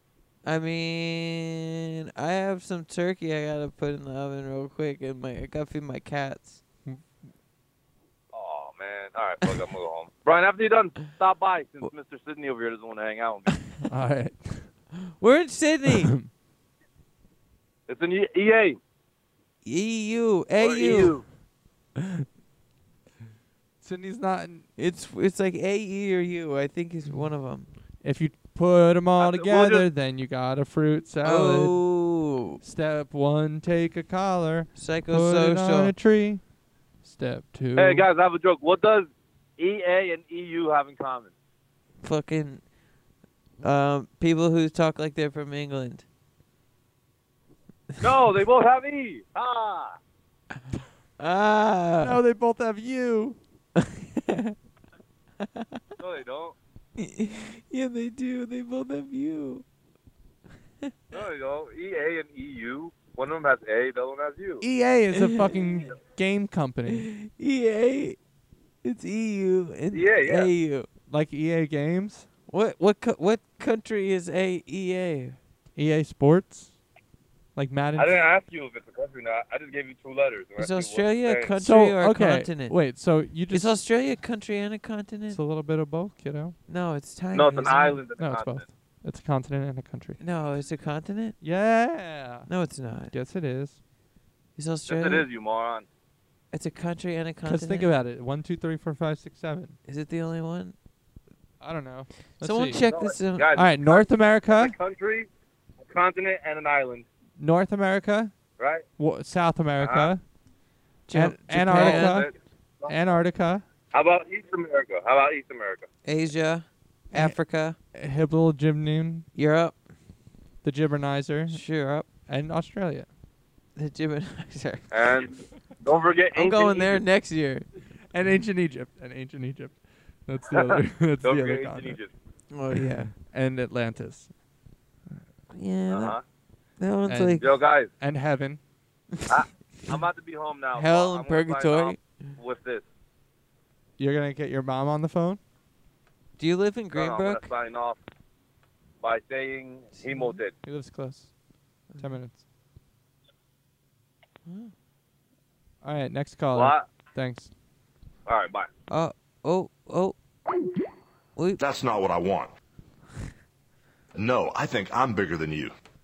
I mean, I have some turkey I gotta put in the oven real quick, and my I gotta feed my cats. Oh man. All right, fuck. I'm gonna go home. Brian, after you're done, stop by since Mr. Sydney over here doesn't want to hang out. with me. all right. We're in Sydney, It's in E- EA. EU, or E EU. AU. Sydney's not in, It's it's like AE or U. I think it's one of them. if you put 'em all That's- Uh, we'll together then you got a fruit salad. Oh, Step 1 take a collar. Put it on a psychosocial. tree. Step 2 Hey guys, I have a joke. What does EA and EU have in common? Fucking um, people who talk like they're from England. No, they both have E. Ah. Ah, No, Oh, they both have you. No, they don't. Yeah, they do. They both have E you. No, yo, EA and EU. One of them has A, the other one has E U. EA is E a fucking game company. EA. E It's EU and Yeah, yeah. AU. Like EA Games, What what co- what country is E AEA? EA E Sports, like Madden. I didn't ask you if it's a country or not. I just gave you two letters. and Is asked you what Australia a it's saying. country so, or a okay, continent? Wait, so you just Is Australia a country and a continent? it's a little bit of both, kiddo. no, it's tiny. No, it's an isn't it? island and No, a it's both. continent. It's a continent and a country. No, it's a continent. Yeah. No, it's not. Yes, it is. Is Yes, Australia? it is, you moron. It's a country and a continent. Because think about it. One, two, three, four, five, six, seven. Is it the only one? I don't know. Let's Someone see. check No, this out. guys, All right, North America, a country, a continent, and an island, North America, right? wa- South America, Ja- An- Japan, Antarctica, Uh-huh. Antarctica, How about East America? How about East America? Asia, Eh. Africa, Hibbel, Europe, the Gibbernizer, Europe, and Australia. the Gemini. And don't forget I'm ancient going there Egypt. next year. And ancient Egypt. And ancient Egypt. That's the other. That's the Don't other forget ancient continent. Egypt. Oh yeah, And Atlantis. yeah. Uh-huh. That, that one's And- like Yo, guys, And heaven. I'm about to be home now. so hell I'm and gonna sign purgatory. off With this, You're gonna get your mom on the phone. Do you live in No, no, Uh, I'm gonna Greenbrook? sign off by saying Hemo did. He lives close. Ten minutes. Hmm. All right, next caller. What? Thanks. All right, bye. Oh, oh, oh. We That's not what I want. No, I think I'm bigger than you.